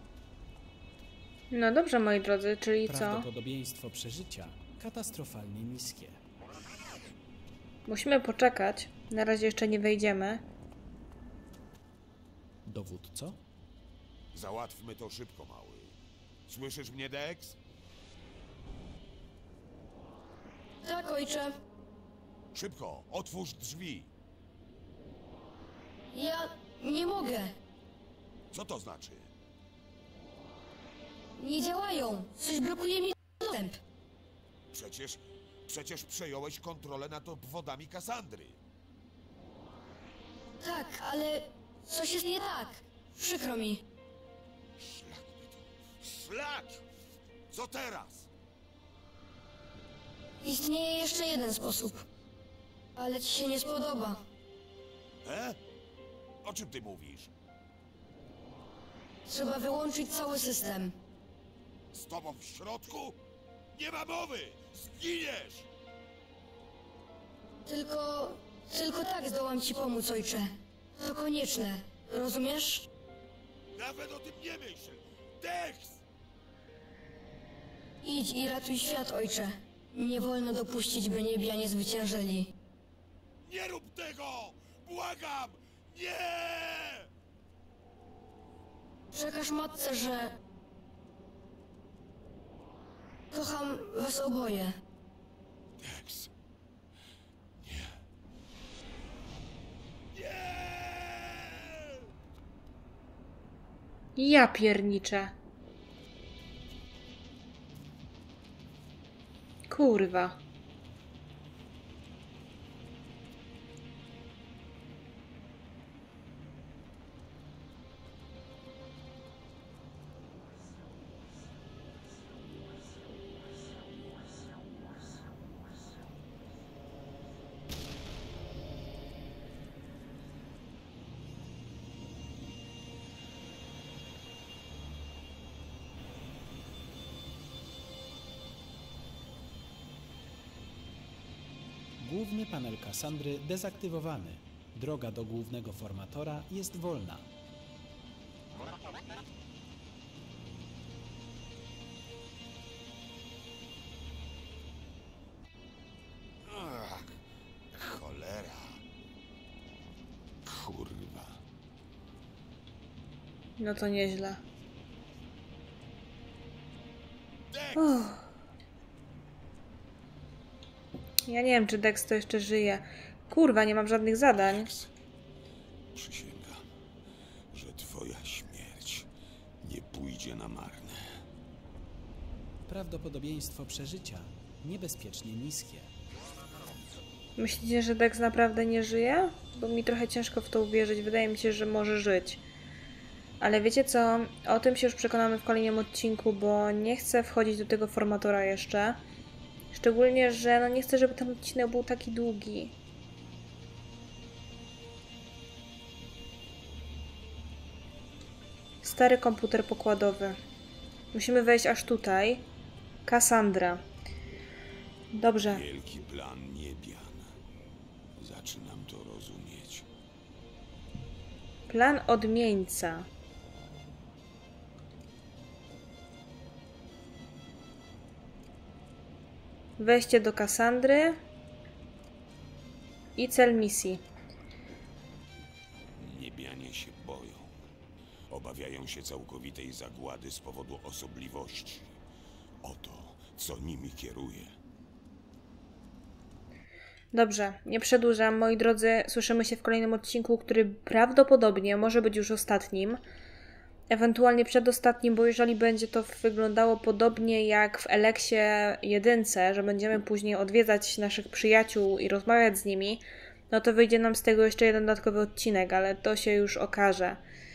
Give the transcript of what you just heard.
No dobrze, moi drodzy, czyli co? Prawdopodobieństwo przeżycia katastrofalnie niskie. Musimy poczekać. Na razie jeszcze nie wejdziemy. Dowódco? Załatwmy to szybko, mały. Słyszysz mnie, Dex? Tak, ojcze. Szybko, otwórz drzwi. Ja nie mogę. Co to znaczy? Nie działają. Coś blokuje mi dostęp. Przecież, przecież przejąłeś kontrolę nad obwodami Kasandry. Tak, ale coś jest nie tak. Przykro mi. Szlak! Co teraz? Istnieje jeszcze jeden sposób. Ale ci się nie spodoba. E? O czym ty mówisz? Trzeba wyłączyć cały system. Z tobą w środku? Nie ma mowy! Zginiesz! Tylko... Tylko tak zdołam ci pomóc, ojcze. To konieczne. Rozumiesz? Nawet o tym nie myśl! Dex! Idź i ratuj świat, ojcze. Nie wolno dopuścić, by niebianie zwyciężyli. Nie rób tego! Błagam! Nie! Przekaż matce, że... Kocham was oboje. Dex. Nie. Nie! Ja pierniczę. Kurwa. Panel Kassandry dezaktywowany. Droga do głównego formatora jest wolna. Ach, cholera. Kurwa. No to nieźle. Ja nie wiem, czy Dex to jeszcze żyje. Kurwa, nie mam żadnych zadań. Przysięgam, że twoja śmierć nie pójdzie na marne. Prawdopodobieństwo przeżycia niebezpiecznie niskie. Myślicie, że Dex naprawdę nie żyje? Bo mi trochę ciężko w to uwierzyć. Wydaje mi się, że może żyć. Ale wiecie co? O tym się już przekonamy w kolejnym odcinku, bo nie chcę wchodzić do tego formatora jeszcze. Szczególnie, że no nie chcę, żeby ten odcinek był taki długi. Stary komputer pokładowy. Musimy wejść aż tutaj. Cassandra. Dobrze. Wielki plan niebian. Zaczynam to rozumieć. Plan odmieńca. Wejście do Kassandry i cel misji. Niebianie się boją. Obawiają się całkowitej zagłady z powodu osobliwości. Oto, co nimi kieruje. Dobrze, nie przedłużam. Moi drodzy, słyszymy się w kolejnym odcinku, który prawdopodobnie może być już ostatnim. Ewentualnie przedostatnim, bo jeżeli będzie to wyglądało podobnie jak w Eleksie 1, że będziemy później odwiedzać naszych przyjaciół i rozmawiać z nimi, no to wyjdzie nam z tego jeszcze jeden dodatkowy odcinek, ale to się już okaże.